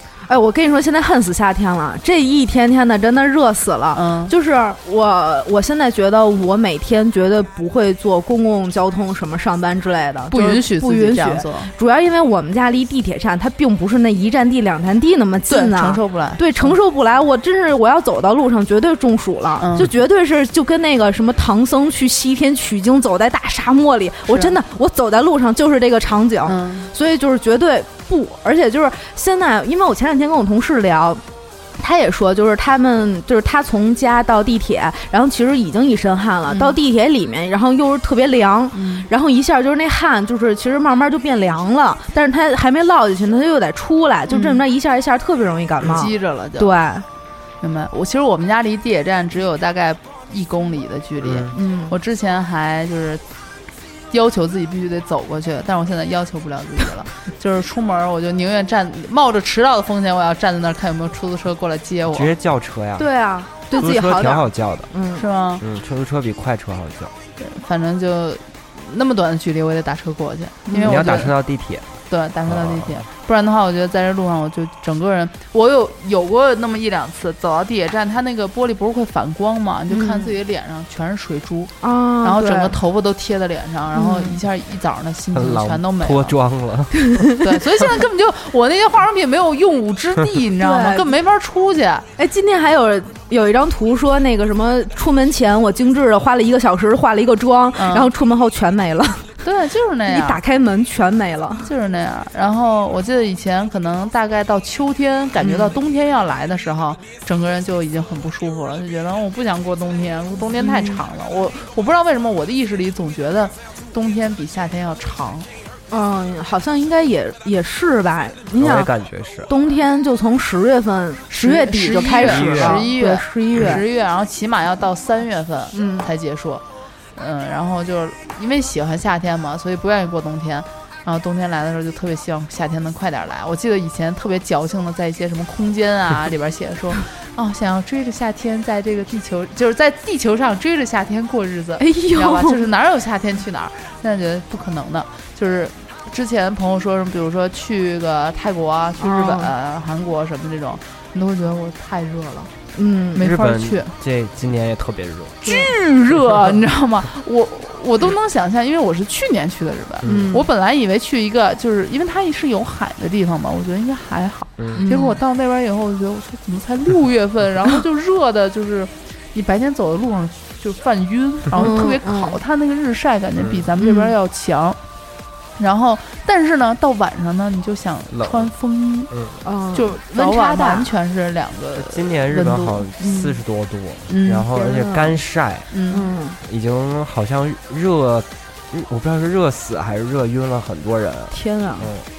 哎，我跟你说，现在恨死夏天了，这一天天的真的热死了。嗯，就是我，我现在觉得我每天绝对不会坐公共交通什么上班之类的，不就是允许自不己允这许。嗯样做，主要因为我们家离地铁站它并不是那一站地两站地那么对，近呢、承受不来。对，承受不来，我真是我要走到路上绝对中暑了，嗯就绝对是就跟那个什么唐僧去西天取经，走在大沙漠里，我真的我走在路上就是这个场景，嗯，所以就是绝对不，而且就是现在，因为我前两天跟我同事聊。他也说，就是他们，就是他从家到地铁，然后其实已经一身汗了，嗯到地铁里面，然后又是特别凉，嗯然后一下就是那汗，就是其实慢慢就变凉了，但是他还没落下去呢，他又得出来，就这么着一下一下特别容易感冒。积着了就。嗯对，明白。我其实我们家离地铁站只有大概一公里的距离。嗯嗯，我之前还就是要求自己必须得走过去，但是我现在要求不了自己 了。就是出门我就宁愿站，冒着迟到的风险，我要站在那儿看有没有出租车过来接我直，接叫车呀，对啊，对出租自己车好挺点儿。好叫的，嗯，是吗？嗯，出租车比快车好叫，反正就那么短的距离，我也得打车过去，嗯因为你我要觉打得车到地铁，对打车到地铁哦，不然的话，我觉得在这路上我就整个人，我有有过那么一两次走到地铁站，它那个玻璃不是会反光嘛，你就看嗯自己脸上全是水珠，啊，然后整个对头发都贴在脸上，然后嗯一下一早上的心情老全都没脱了。妆了， 对，所以现在根本就我那些化妆品没有用武之地，你知道吗？根对本没法出去。哎，今天还有有一张图说那个什么，出门前我精致的花了一个小时化了一个妆，嗯然后出门后全没了，对，就是那一样。打开门全没了。就是那样。然后我记得以前可能大概到秋天，感觉到冬天要来的时候，整个人就已经很不舒服了，就觉得我不想过冬天，冬天太长了。我我不知道为什么我的意识里总觉得冬天比夏天要长。嗯，好像应该也也是吧。你我也想，感觉是。冬天就从十月份、十月底就开始了，十一月十一月，十一月，然后起码要到三月份嗯才结束。嗯，然后就是因为喜欢夏天嘛，所以不愿意过冬天。然后冬天来的时候，就特别 希望夏天能快点来。我记得以前特别矫情的，在一些什么空间啊里边写说，哦，想要追着夏天，在这个地球，就是在地球上追着夏天过日子，哎你知道吧？就呦，是哪儿有夏天去哪儿，现在觉得不可能的。就是之前朋友说什么，比如说去个泰国啊、去日本、韩国什么这种，你都会觉得我太热了，嗯，没日法本去，这今年也特别热，巨 热，你知道吗？我我都能想象，因为我是去年去的日本。嗯，我本来以为去一个，就是因为它是有海的地方嘛，我觉得应该还好。嗯，嗯结果我到那边以后，我就觉得我说怎么才六月份，然后就热的，就是你白天走的路上就犯晕，然后特别烤，它那个日晒感觉比咱们这边要强。然后，但是呢，到晚上呢，你就想冷穿风衣，嗯就温差大完全是两个。今年日本好呃嗯四十多度，嗯然后天而且呐干晒，嗯，嗯已经好像热，嗯我不知道是热死还是热晕了很多人。天啊！嗯，